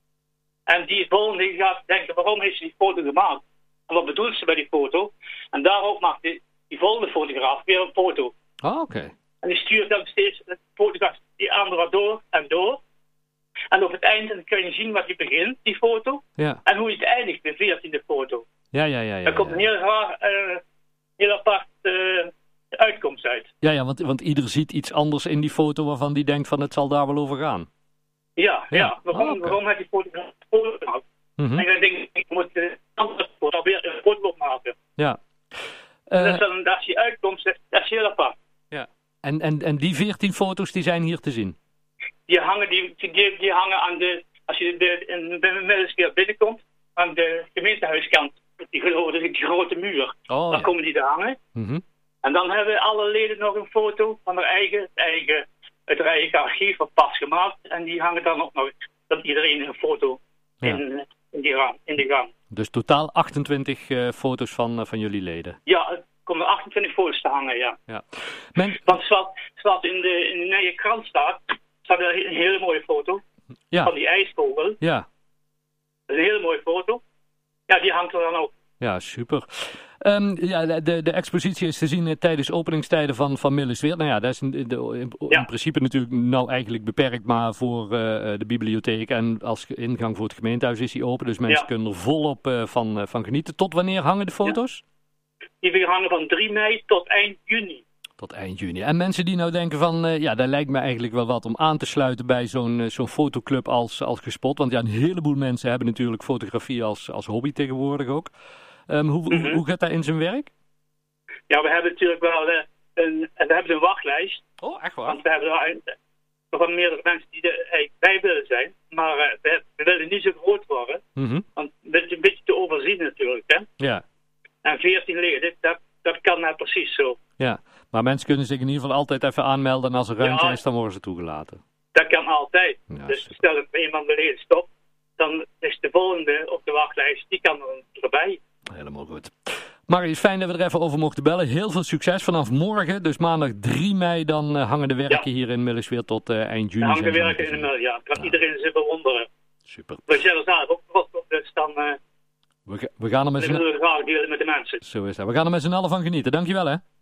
En die volgende gaat denken, waarom heeft ze die foto gemaakt? En wat bedoelt ze bij die foto? En daarop maakt die, die volgende fotograaf weer een foto. Ah, oké. En die stuurt dan steeds de fotograaf die andere door en door. En op het einde dan kun je zien wat je begint, die foto. Ja. En hoe je het eindigt, de veertiende foto. Ja, ja, ja. ja, Daar komt een heel, raar, eh, heel apart eh, uitkomst uit. Ja, ja want, want ieder ziet iets anders in die foto waarvan die denkt van het zal daar wel over gaan. Ja, Ja. ja. Waarom, Ah, waarom heb je fotograaf foto gemaakt? Mhm. En dan denk ik, ik moet een andere foto weer een foto maken. Ja. Eh, dat is dan, als die uitkomst, dat dat is heel apart. ja. En, en, en die veertien foto's die zijn hier te zien? Die hangen, die, die, die hangen aan de, als je de, in, bij Middelsteer binnenkomt, aan de gemeentehuiskant. Die, grote- die grote muur. Oh, Dan ja. komen die daar hangen. Mhm. En dan hebben alle leden nog een foto van hun eigen, eigen, uit hun eigen archief of pas gemaakt. En die hangen dan ook nog, dat iedereen een foto Ja. in, in, die gang, in de gang. Dus totaal 28 eh, foto's van, eh, van jullie leden. Ja, er komen 28 foto's te hangen, ja. Ja. Men, Want zoals, zoals in, de, in de nieuwe krant staat, staat er een hele mooie foto ja, van die ijskogel. ja. Dat is een hele mooie foto. Ja, die hangt er dan ook. Ja, super. Um, ja, de, de expositie is te zien eh, tijdens openingstijden van, van Millesweert. Nou ja, dat is in, in, in principe natuurlijk nou eigenlijk beperkt maar voor uh, de bibliotheek. En als ingang voor het gemeentehuis is die open. Dus mensen ja. kunnen er volop uh, van, van genieten. Tot wanneer hangen de foto's? Ja. Die hangen van 3 mei tot eind juni. Tot eind juni. En mensen die nou denken van, uh, ja, daar lijkt me eigenlijk wel wat om aan te sluiten bij zo'n zo'n fotoclub als, als Gespot. Want ja, een heleboel mensen hebben natuurlijk fotografie als, als hobby tegenwoordig ook. Um, hoe, mm -hmm. hoe gaat dat in zijn werk? Ja, we hebben natuurlijk wel uh, een, we hebben een wachtlijst. Oh, echt waar? Want we hebben er nog wel meerdere mensen die er bij willen zijn. Maar we, we, willen niet zo groot worden. Mm -hmm. Want het is een beetje te overzien natuurlijk. Hè? Ja. En 14 leden, dat, dat kan nou precies zo. Ja, maar mensen kunnen zich in ieder geval altijd even aanmelden en als er ruimte ja, is, dan worden ze toegelaten. Dat kan altijd. Ja, dus super. stel dat iemand beneden stopt, dan is de volgende op de wachtlijst, die kan er erbij. Helemaal goed. Marius, fijn dat we er even over mochten bellen. Heel veel succes vanaf morgen, dus maandag 3 mei, dan uh, hangen de werken Ja. hier in Millesweer tot uh, eind juni. Hangen de ze werken in ongeveer. mail, ja. Kan Ja. iedereen zich bewonderen. Super. We zijn er zelf ook trots op, dus dan uh, We, ga- we gaan er met z'n delen met de mensen. Zo is dat. We gaan er met z'n allen van genieten. Dankjewel hè.